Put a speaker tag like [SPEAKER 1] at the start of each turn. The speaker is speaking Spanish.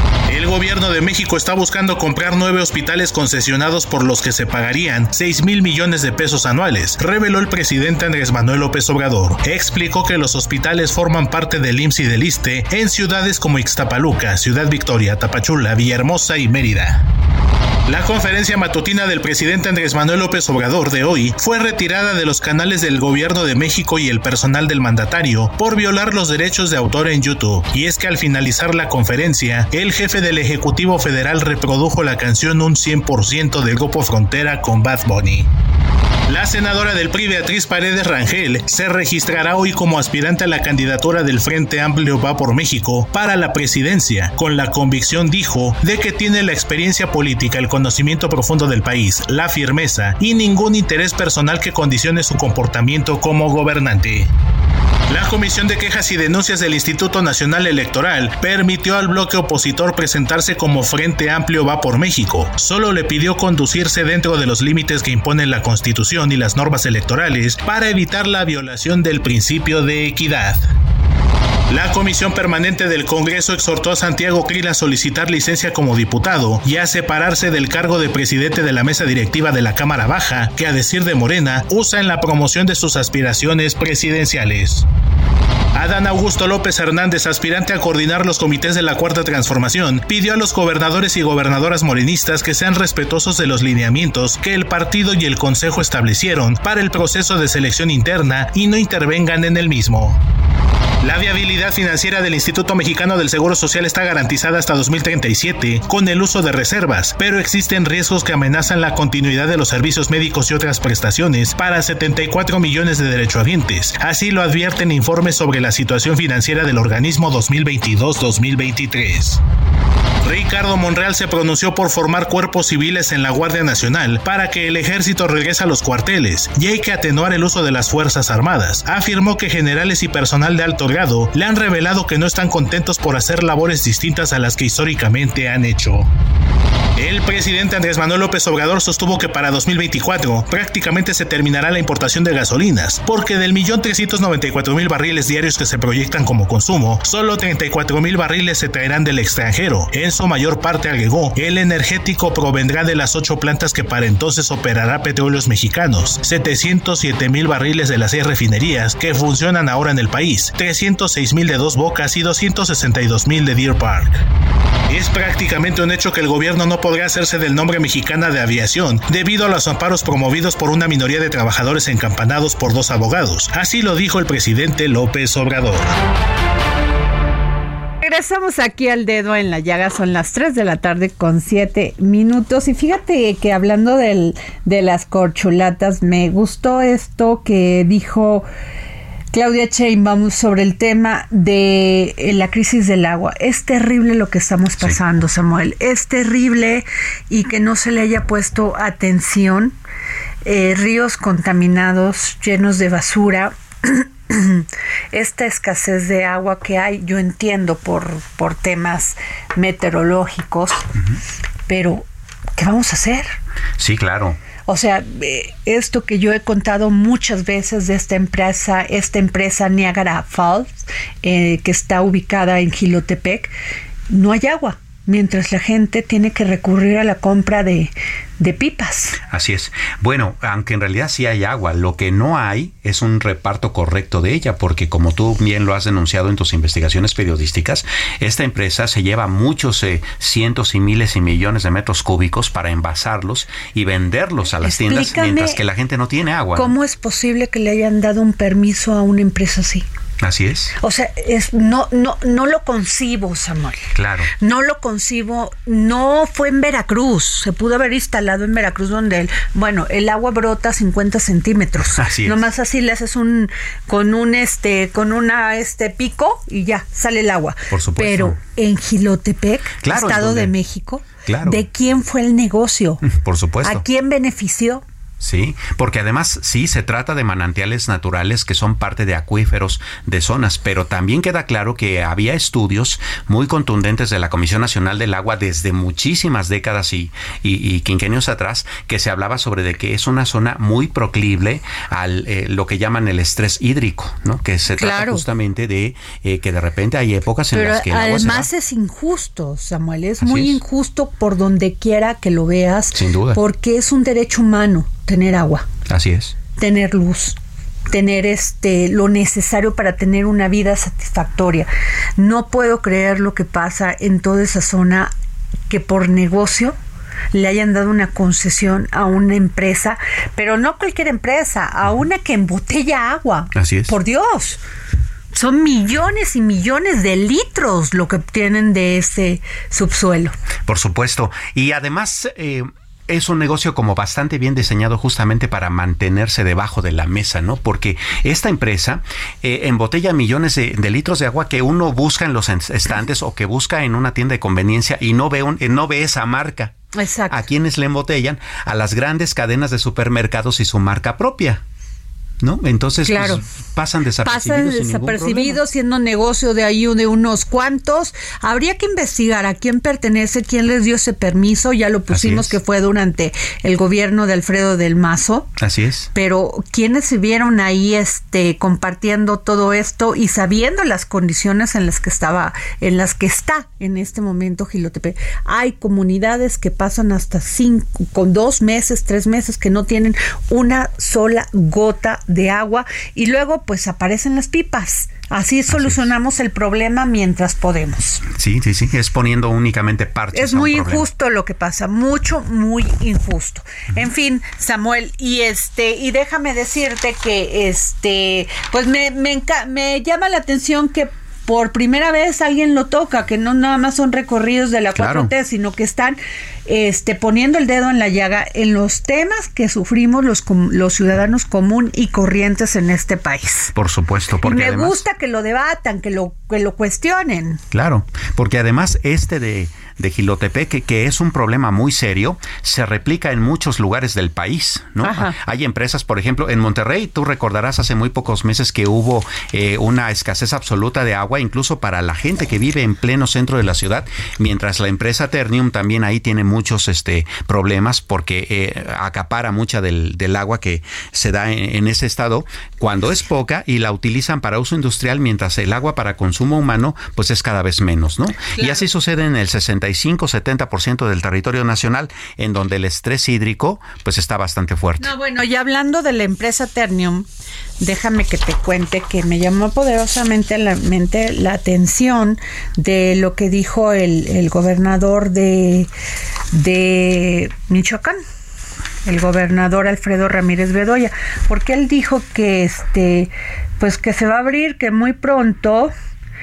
[SPEAKER 1] El gobierno de México está buscando comprar nueve hospitales concesionados por los que se pagarían 6 mil millones de pesos anuales, reveló el presidente Andrés Manuel López Obrador. Explicó que los hospitales forman parte del IMSS y del ISTE en ciudades como Ixtapaluca, Ciudad Victoria, Tapachula, Villahermosa y Mérida. La conferencia matutina del presidente Andrés Manuel López Obrador de hoy fue retirada de los canales del gobierno de México y el personal del mandatario por violar los derechos de autor en YouTube. Y es que al finalizar la conferencia, el jefe del Ejecutivo Federal reprodujo la canción Un 100% del grupo Frontera con Bad Bunny. La senadora del PRI Beatriz Paredes Rangel se registrará hoy como aspirante a la candidatura del Frente Amplio Va por México para la presidencia, con la convicción, dijo, de que tiene la experiencia política, el conocimiento profundo del país, la firmeza y ningún interés personal que condicione su comportamiento como gobernante. La Comisión de Quejas y Denuncias del Instituto Nacional Electoral permitió al bloque opositor presentarse como Frente Amplio Va por México. Solo le pidió conducirse dentro de los límites que imponen la Constitución y las normas electorales para evitar la violación del principio de equidad. La Comisión Permanente del Congreso exhortó a Santiago Krill a solicitar licencia como diputado y a separarse del cargo de presidente de la mesa directiva de la Cámara Baja, que a decir de Morena usa en la promoción de sus aspiraciones presidenciales. Adán Augusto López Hernández, aspirante a coordinar los comités de la Cuarta Transformación, pidió a los gobernadores y gobernadoras morenistas que sean respetuosos de los lineamientos que el partido y el Consejo establecieron para el proceso de selección interna y no intervengan en el mismo. La viabilidad financiera del Instituto Mexicano del Seguro Social está garantizada hasta 2037 con el uso de reservas, pero existen riesgos que amenazan la continuidad de los servicios médicos y otras prestaciones para 74 millones de derechohabientes. Así lo advierten informes sobre la situación financiera del organismo 2022-2023. Ricardo Monreal se pronunció por formar cuerpos civiles en la Guardia Nacional para que el ejército regrese a los cuarteles y hay que atenuar el uso de las Fuerzas Armadas. Afirmó que generales y personal de alto grado le han revelado que no están contentos por hacer labores distintas a las que históricamente han hecho. El presidente Andrés Manuel López Obrador sostuvo que para 2024 prácticamente se terminará la importación de gasolinas, porque del millón mil barriles diarios que se proyectan como consumo, solo 34 mil barriles se traerán del extranjero. En su mayor parte agregó, el energético provendrá de las ocho plantas que para entonces operará petróleos mexicanos, 707 mil barriles de las seis refinerías que funcionan ahora en el país, 306 mil de dos bocas y 262 mil de Deer Park. Es prácticamente un hecho que el gobierno no podrá hacerse del nombre mexicana de aviación debido a los amparos promovidos por una minoría de trabajadores encampanados por dos abogados. Así lo dijo el presidente López Obrador.
[SPEAKER 2] Regresamos aquí al dedo en la llaga, son las 3 de la tarde con 7 minutos y fíjate que hablando de las corchulatas, me gustó esto que dijo Claudia vamos sobre el tema de eh, la crisis del agua. Es terrible lo que estamos pasando, Samuel. Es terrible y que no se le haya puesto atención. Eh, ríos contaminados, llenos de basura. Esta escasez de agua que hay, yo entiendo por, por temas meteorológicos, pero ¿qué vamos a hacer?
[SPEAKER 3] Sí, claro.
[SPEAKER 2] O sea, eh, esto que yo he contado muchas veces de esta empresa, esta empresa Niagara Falls, eh, que está ubicada en Gilotepec, no hay agua mientras la gente tiene que recurrir a la compra de, de pipas.
[SPEAKER 3] Así es. Bueno, aunque en realidad sí hay agua, lo que no hay es un reparto correcto de ella, porque como tú bien lo has denunciado en tus investigaciones periodísticas, esta empresa se lleva muchos eh, cientos y miles y millones de metros cúbicos para envasarlos y venderlos a las tiendas mientras que la gente no tiene agua.
[SPEAKER 2] ¿Cómo es posible que le hayan dado un permiso a una empresa así?
[SPEAKER 3] Así es.
[SPEAKER 2] O sea, es, no, no, no lo concibo, Samuel.
[SPEAKER 3] Claro.
[SPEAKER 2] No lo concibo. No fue en Veracruz. Se pudo haber instalado en Veracruz donde, el, bueno, el agua brota 50 centímetros.
[SPEAKER 3] Así es.
[SPEAKER 2] Nomás así le haces un, con un, este, con una, este pico y ya sale el agua.
[SPEAKER 3] Por supuesto.
[SPEAKER 2] Pero en Gilotepec, Estado de México,
[SPEAKER 3] claro.
[SPEAKER 2] ¿de quién fue el negocio?
[SPEAKER 3] Por supuesto.
[SPEAKER 2] ¿A quién benefició?
[SPEAKER 3] Sí, porque además sí se trata de manantiales naturales que son parte de acuíferos de zonas, pero también queda claro que había estudios muy contundentes de la Comisión Nacional del Agua desde muchísimas décadas y, y, quinquenios atrás que se hablaba sobre de que es una zona muy proclible al eh, lo que llaman el estrés hídrico, ¿no? Que se trata justamente de eh, que de repente hay épocas en las que el agua
[SPEAKER 2] además es injusto, Samuel, es muy injusto por donde quiera que lo veas,
[SPEAKER 3] sin duda,
[SPEAKER 2] porque es un derecho humano tener agua.
[SPEAKER 3] Así es.
[SPEAKER 2] Tener luz tener este lo necesario para tener una vida satisfactoria. No puedo creer lo que pasa en toda esa zona que por negocio le hayan dado una concesión a una empresa, pero no cualquier empresa, a una que embotella agua.
[SPEAKER 3] Así es.
[SPEAKER 2] Por Dios. Son millones y millones de litros lo que obtienen de ese subsuelo.
[SPEAKER 3] Por supuesto. Y además, eh, es un negocio como bastante bien diseñado justamente para mantenerse debajo de la mesa, ¿no? Porque esta empresa eh, embotella millones de, litros de agua que uno busca en los estantes o que busca en una tienda de conveniencia y no ve, un, eh, no ve esa marca.
[SPEAKER 2] Exacto.
[SPEAKER 3] A quienes le embotellan a las grandes cadenas de supermercados y su marca propia. ¿No? Entonces pues, pasan desapercibidos.
[SPEAKER 2] Pasan desapercibidos siendo negocio de ahí de unos cuantos. Habría que investigar a quién pertenece, quién les dio ese permiso. Ya lo pusimos que fue durante el gobierno de Alfredo del Mazo.
[SPEAKER 3] Así es.
[SPEAKER 2] Pero quiénes se vieron ahí este compartiendo todo esto y sabiendo las condiciones en las que estaba, en las que está en este momento Gilotepe. Hay comunidades que pasan hasta cinco, con dos meses, tres meses que no tienen una sola gota de agua y luego pues aparecen las pipas. Así solucionamos el problema mientras podemos.
[SPEAKER 3] Sí, sí, sí, es poniendo únicamente parches.
[SPEAKER 2] Es muy injusto lo que pasa, mucho, muy injusto. En fin, Samuel, y este, y déjame decirte que este, pues me, me, me llama la atención que por primera vez alguien lo toca, que no nada más son recorridos de la 4T, sino que están este, poniendo el dedo en la llaga en los temas que sufrimos los, los ciudadanos común y corrientes en este país.
[SPEAKER 3] Por supuesto, porque
[SPEAKER 2] me gusta que lo debatan, que lo, que lo cuestionen.
[SPEAKER 3] Claro, porque además este de de Gilotepec, que, es un problema muy serio, se replica en muchos lugares del país. ¿no? Hay empresas, por ejemplo, en Monterrey, tú recordarás hace muy pocos meses que hubo eh, una escasez absoluta de agua, incluso para la gente que vive en pleno centro de la ciudad, mientras la empresa Ternium también ahí tiene muchos este, problemas porque eh, acapara mucha del, agua que se da en, ese estado cuando es poca y la utilizan para uso industrial, mientras el agua para consumo humano pues es cada vez menos, ¿no? Y así sucede en el 60 65-70% del territorio nacional, en donde el estrés hídrico pues está bastante fuerte.
[SPEAKER 2] No, bueno, y hablando de la empresa Ternium, déjame que te cuente que me llamó poderosamente la mente la atención de lo que dijo el, el gobernador de, de Michoacán el gobernador Alfredo Ramírez Bedoya, porque él dijo que este pues que se va a abrir que muy pronto